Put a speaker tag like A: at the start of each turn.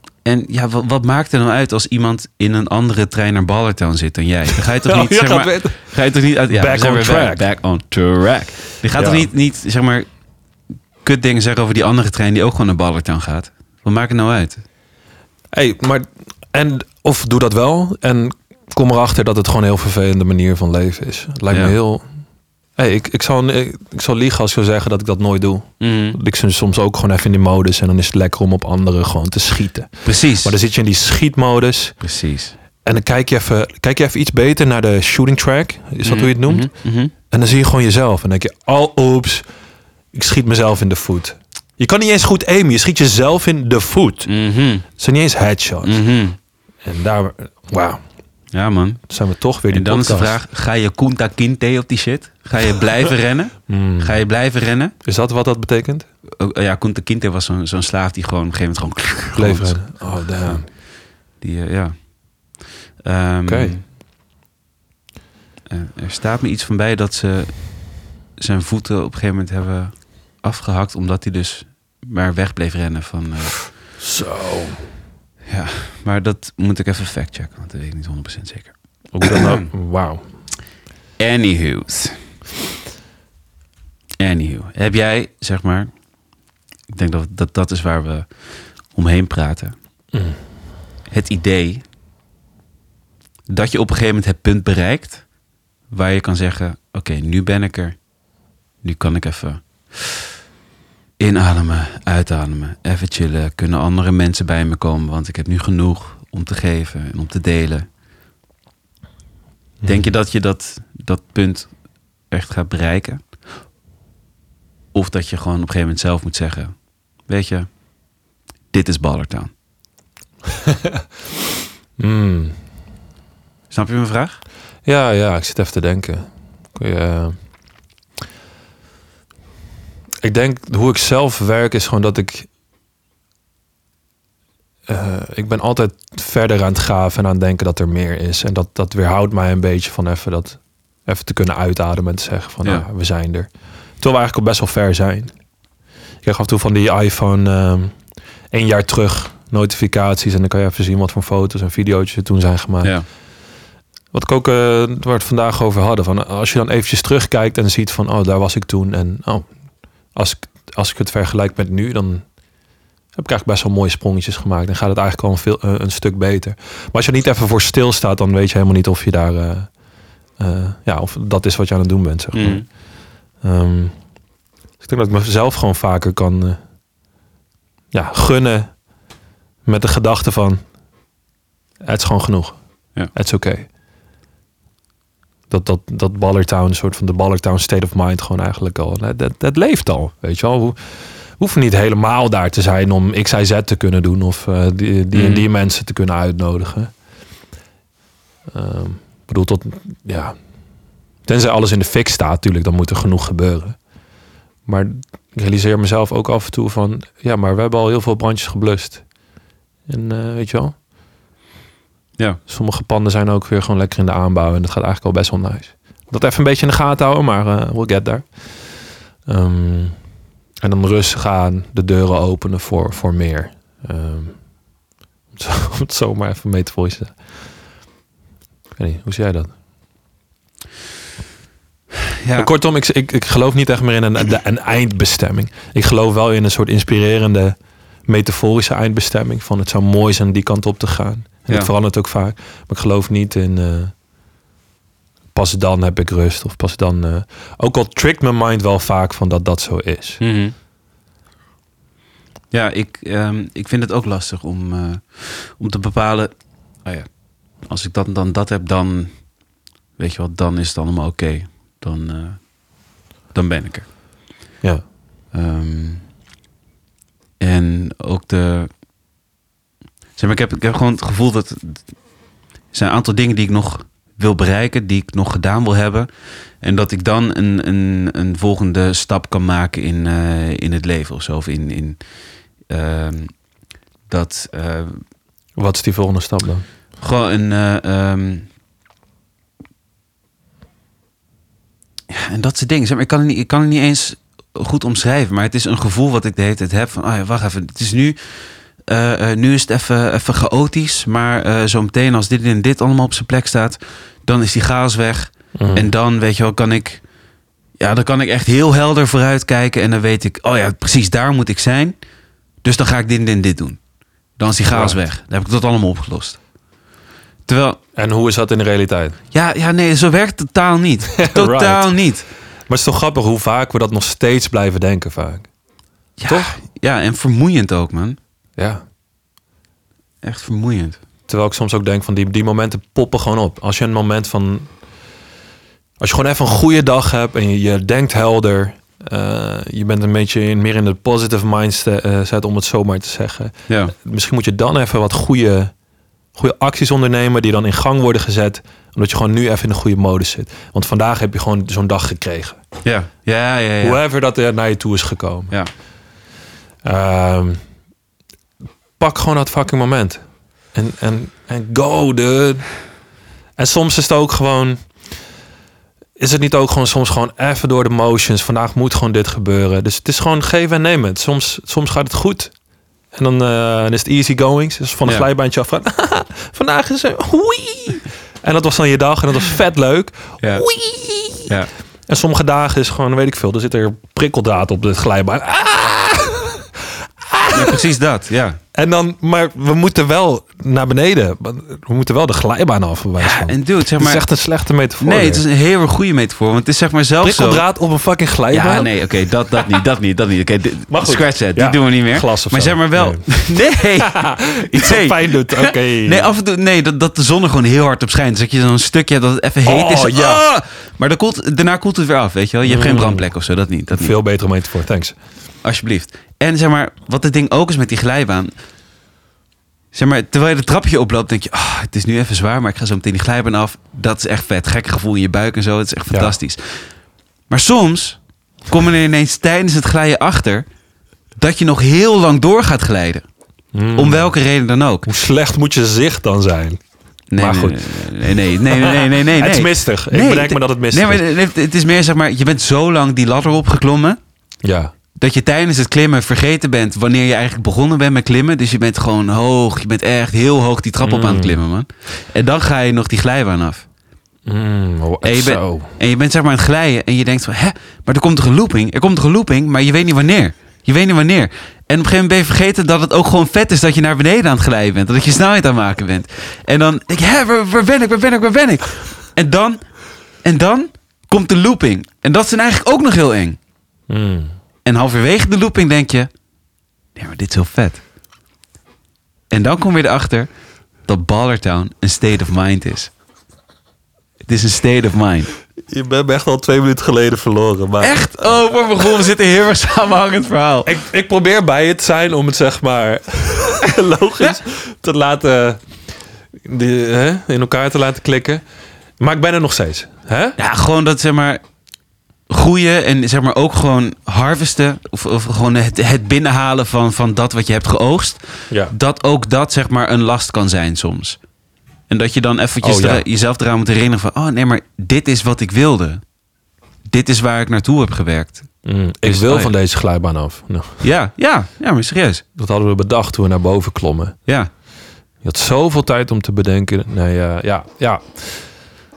A: en ja, wat, wat maakt er nou uit als iemand in een andere trein naar Ballertown zit dan jij? Dan ga je toch
B: Ja,
A: niet,
B: je
A: zeg
B: gaat
A: maar,
B: weten.
A: ga je toch niet uit... Ja,
B: Back
A: we zijn
B: on
A: weer bij-
B: track.
A: Back on track. Je gaat
B: Ja.
A: toch niet, niet, zeg maar, kut dingen zeggen over die andere trein die ook gewoon naar Ballertown gaat? Wat maakt het nou uit?
B: Hey, maar en of doe dat wel en kom erachter dat het gewoon een heel vervelende manier van leven is. Het Lijkt
A: Ja.
B: me heel. Hey, ik, ik, zou, ik, ik zou liegen als ik zou zeggen dat ik dat nooit doe. Ik zit soms ook gewoon even in die modus en dan is het lekker om op anderen gewoon te schieten.
A: Precies.
B: Maar dan zit je in die schietmodus
A: Precies.
B: en dan kijk je even, kijk je even iets beter naar de shooting track. Is dat hoe je het noemt?
A: Mhm, mhm.
B: En dan zie je gewoon jezelf en dan denk je, oh oeps, ik schiet mezelf in de voet. Je kan niet eens goed aimen, je schiet jezelf in de voet.
A: Mhm,
B: Het zijn niet eens headshots.
A: mhm.
B: En daar, wauw.
A: Ja, man.
B: zijn we toch weer die
A: En dan is de
B: podcast.
A: vraag, ga je Kunta Kinte op die shit? Ga je blijven rennen?
B: Hmm.
A: Ga je blijven rennen?
B: Is dat wat dat betekent?
A: Oh, oh ja, Kunta Kinte was zo'n zo'n slaaf die gewoon op een gegeven moment gewoon... gewoon-
B: Leveren. Oh, damn.
A: Die, eh, ja. Ehm,
B: Oké.
A: eh, er staat me iets van bij dat ze zijn voeten op een gegeven moment hebben afgehakt... omdat hij dus maar weg bleef rennen van... eh,
B: Zo.
A: maar dat moet ik even factchecken, want dat weet ik niet 100% zeker.
B: Ook dan nou? Wauw.
A: Anywho's. Anywho. Heb jij, zeg maar, Ik denk dat dat, dat is waar we omheen praten.
B: Mm.
A: Het idee dat je op een gegeven moment het punt bereikt waar je kan zeggen: Oké, nu ben ik er. Nu kan ik even inademen, uitademen, even chillen. Kunnen andere mensen bij me komen, want ik heb nu genoeg om te geven en om te delen. Denk je dat je dat, dat punt echt gaat bereiken? Of dat je gewoon op een gegeven moment zelf moet zeggen: Weet je, dit is Ballertown.
B: Mm.
A: Snap je mijn vraag?
B: Ja, ja, ik zit even te denken. Kun je, eh, ik denk, hoe ik zelf werk is gewoon dat ik... eh, ik ben altijd verder aan het graven en aan het denken dat er meer is. En dat, dat weerhoudt mij een beetje van even, dat, even te kunnen uitademen en te zeggen van
A: Ja.
B: "Ah, we zijn er. Terwijl we eigenlijk al best wel ver zijn. Ik krijg af en toe van die iPhone ehm één jaar terug notificaties. En dan kan je even zien wat voor foto's en video's er toen zijn gemaakt.
A: Ja.
B: Wat ik ook, eh, waar we het vandaag over hadden. Van eh, als je dan eventjes terugkijkt en ziet van, oh, daar was ik toen. En oh, als, ik, als ik het vergelijk met nu, dan heb ik eigenlijk best wel mooie sprongetjes gemaakt. Dan gaat het eigenlijk al een, veel, eh, een stuk beter. Maar als je er niet even voor stilstaat, dan weet je helemaal niet of je daar, eh, eh, ja, of dat is wat je aan het doen bent. Zeg maar.
A: Mm.
B: Ehm, dus ik denk dat ik mezelf gewoon vaker kan eh, ja, gunnen met de gedachte van het is gewoon genoeg.
A: Ja.
B: Het is oké. Dat, dat, dat Ballertown, een soort van de Ballertown state of mind gewoon eigenlijk al. Dat, dat, dat leeft al, weet je wel. We hoeven niet helemaal daar te zijn om X, Y, Z te kunnen doen. Of eh, die, die en die
A: Mhm.
B: mensen te kunnen uitnodigen. Ehm, ik bedoel, tot, ja, Tenzij alles in de fik staat, natuurlijk, dan moet er genoeg gebeuren. Maar ik realiseer mezelf ook af en toe van, ja, maar we hebben al heel veel brandjes geblust. En eh, weet je wel?
A: Ja.
B: Sommige panden zijn ook weer gewoon lekker in de aanbouw en dat gaat eigenlijk al best wel nice. Dat even een beetje in de gaten houden, maar eh, we'll get there. Ehm, en dan rustig aan de deuren openen voor, voor meer. Ehm, om, het zo, om het zo maar even mee te voicen. Ik weet niet, hoe zie jij dat?
A: Ja.
B: Maar kortom, ik, ik, ik geloof niet echt meer in een, de- een eindbestemming. Ik geloof wel in een soort inspirerende, metaforische eindbestemming. Van het zou mooi zijn die kant op te gaan. En
A: Ja.
B: dat verandert ook vaak. Maar ik geloof niet in. eh, pas dan heb ik rust. Of pas dan. eh, ook al trickt mijn mind wel vaak van dat dat zo is.
A: Mhm. Ja, ik, ehm, ik vind het ook lastig om, eh, om te bepalen. ah ja, als ik dat, dan dat heb, dan weet je wel, dan is het allemaal oké. Dan, eh, dan ben ik er.
B: Ja.
A: Ehm, en ook de. Zeg maar, ik heb, ik heb gewoon het gevoel dat. Er zijn een aantal dingen die ik nog wil bereiken, die ik nog gedaan wil hebben. En dat ik dan een, een, een volgende stap kan maken in, eh, in het leven of zo. Of in. in ehm, dat. eh,
B: Wat is die volgende stap dan?
A: gewoon een. eh, ehm, ja, en dat soort dingen. Zeg maar, ik, kan het niet, ik kan het niet eens goed omschrijven, maar het is een gevoel wat ik de hele tijd heb van, ah ja, wacht even, het is nu, eh, eh, nu is het even, even chaotisch, maar eh zo meteen als dit en dit allemaal op zijn plek staat, dan is die chaos weg.
B: Mm.
A: En dan, weet je wel, kan ik... Ja, dan kan ik echt heel helder vooruit kijken. En dan weet ik, oh ja, precies daar moet ik zijn. Dus dan ga ik dit en dit, en dit doen. Dan is die chaos
B: Right.
A: weg. Dan heb ik dat allemaal opgelost. Terwijl,
B: en hoe is dat in de realiteit?
A: ja, ja nee, zo werkt het totaal niet. Totaal niet.
B: Maar het is toch grappig hoe vaak we dat nog steeds blijven denken vaak.
A: Ja,
B: Toch?
A: Ja, en vermoeiend ook, man.
B: Ja.
A: Echt vermoeiend.
B: Terwijl ik soms ook denk van die, die momenten poppen gewoon op. Als je een moment van. Als je gewoon even een goede dag hebt en je, je denkt helder. eh, je bent een beetje in, meer in de positive mindset eh, zet, om het zo maar te zeggen.
A: Ja,
B: Misschien moet je dan even wat goede, goede acties ondernemen die dan in gang worden gezet. Omdat je gewoon nu even in de goede modus zit. Want vandaag heb je gewoon zo'n dag gekregen.
A: ja, ja, ja. ja.
B: Hoever dat er naar je toe is gekomen.
A: Ja.
B: Ehm, pak gewoon dat fucking moment. En, en, en go, dude. En soms is het ook gewoon... Is het niet ook gewoon soms gewoon even door de motions. Vandaag moet gewoon dit gebeuren. Dus het is gewoon geven en nemen. Het- Soms, soms gaat het goed. En dan, eh, dan is het easy goings. Dus van een
A: Ja.
B: glijbaantje af. van, Vandaag is het... Hoei! En dat was dan je dag. En dat was vet leuk.
A: Ja.
B: Oei!
A: Ja.
B: En sommige dagen is gewoon, weet ik veel, er zit er prikkeldraad op het glijbaan. Ah!
A: Ja, precies dat, ja.
B: En dan, maar we moeten wel naar beneden. We moeten wel de glijbaan af. bij wijze van.
A: En dude, zeg
B: Het is
A: maar...
B: echt een slechte metafoor.
A: Nee,
B: weer.
A: het is een heel erg goede metafoor. Want het is zeg maar zelfs zo...
B: prikkeldraad op een fucking glijbaan.
A: Ja, nee, oké, dat, dat niet, dat niet, dat niet. Oké, dit-
B: Maar goed.
A: scratch it, die
B: Ja,
A: doen we niet meer.
B: glas of
A: maar
B: zo.
A: zeg maar wel... Nee,
B: Iets
A: Nee.
B: wat pijn doet. Oké.
A: Nee, af en toe, nee dat, dat de zon er gewoon heel hard op schijnt. Dus dat je zo'n stukje hebt dat het even heet
B: Oh,
A: is.
B: ja. Mm.
A: Ah! maar dan koelt, daarna koelt het weer af, weet je wel. Je hebt geen brandplek of zo, dat niet. Dat niet.
B: Veel betere metafoor, thanks.
A: Alsjeblieft. En zeg maar, wat het ding ook is met die glijbaan. Zeg maar, terwijl je de trapje oploopt, denk je... ah, het is nu even zwaar, maar ik ga zo meteen die glijbaan af. Dat is echt vet. Gekke gevoel in je buik en zo. Het is echt
B: Ja.
A: fantastisch. Maar soms komen er ineens tijdens het glijden achter... dat je nog heel lang door gaat glijden.
B: Hmm.
A: Om welke reden dan ook.
B: Hoe slecht moet je zicht dan zijn?
A: Nee,
B: Maar
A: nee,
B: goed.
A: Nee, nee, nee, nee, nee, nee, nee.
B: Het is
A: nee.
B: mistig. Ik bedenk me dat het mistig
A: nee, maar het- Het is meer zeg maar, je bent zo lang die ladder opgeklommen...
B: Ja.
A: dat je tijdens het klimmen vergeten bent wanneer je eigenlijk begonnen bent met klimmen. Dus je bent gewoon hoog, je bent echt heel hoog die trap op aan het klimmen, man. En dan ga je nog die glijbaan af.
B: Mm, oh,
A: En je, bent-
B: zo.
A: en je bent zeg maar aan het glijden en je denkt van, hè, maar er komt toch een looping? Er komt toch een looping, maar je weet niet wanneer. Je weet niet wanneer. En op een gegeven moment ben je vergeten dat het ook gewoon vet is dat je naar beneden aan het glijden bent. Dat je snelheid aan het maken bent. En dan denk je, hè, waar, waar ben ik, waar ben ik, waar ben ik? En dan, en dan komt de looping. En dat is dan eigenlijk ook nog heel eng.
B: Mm.
A: En halverwege de looping denk je... Nee, maar dit is heel vet. En dan kom je erachter dat Ballertown een state of mind is. Het is een state of mind.
B: Je bent me echt al twee minuten geleden verloren. Maar
A: Echt? Oh, voor mijn gevoel, we zitten heel erg samenhangend verhaal.
B: Ik, ik probeer bij het zijn om het zeg maar logisch te laten... Die, hè, in elkaar te laten klikken. Maar ik ben er nog steeds. Hè?
A: Ja, gewoon dat, zeg maar, groeien en zeg maar ook gewoon harvesten... of, of gewoon het, het binnenhalen van, van dat wat je hebt geoogst...
B: Ja.
A: dat ook dat, zeg maar, een last kan zijn soms. En dat je dan eventjes
B: Oh, ja.
A: er- jezelf eraan moet herinneren van... oh nee, maar dit is wat ik wilde. Dit is waar ik naartoe heb gewerkt.
B: Mm, ik
A: Dus-
B: wil
A: oh, ja.
B: van deze glijbaan af. Nou,
A: Ja, ja, ja, maar serieus.
B: dat hadden we bedacht toen we naar boven klommen.
A: Ja.
B: Je had zoveel tijd om te bedenken. Nee, eh, ja, ja.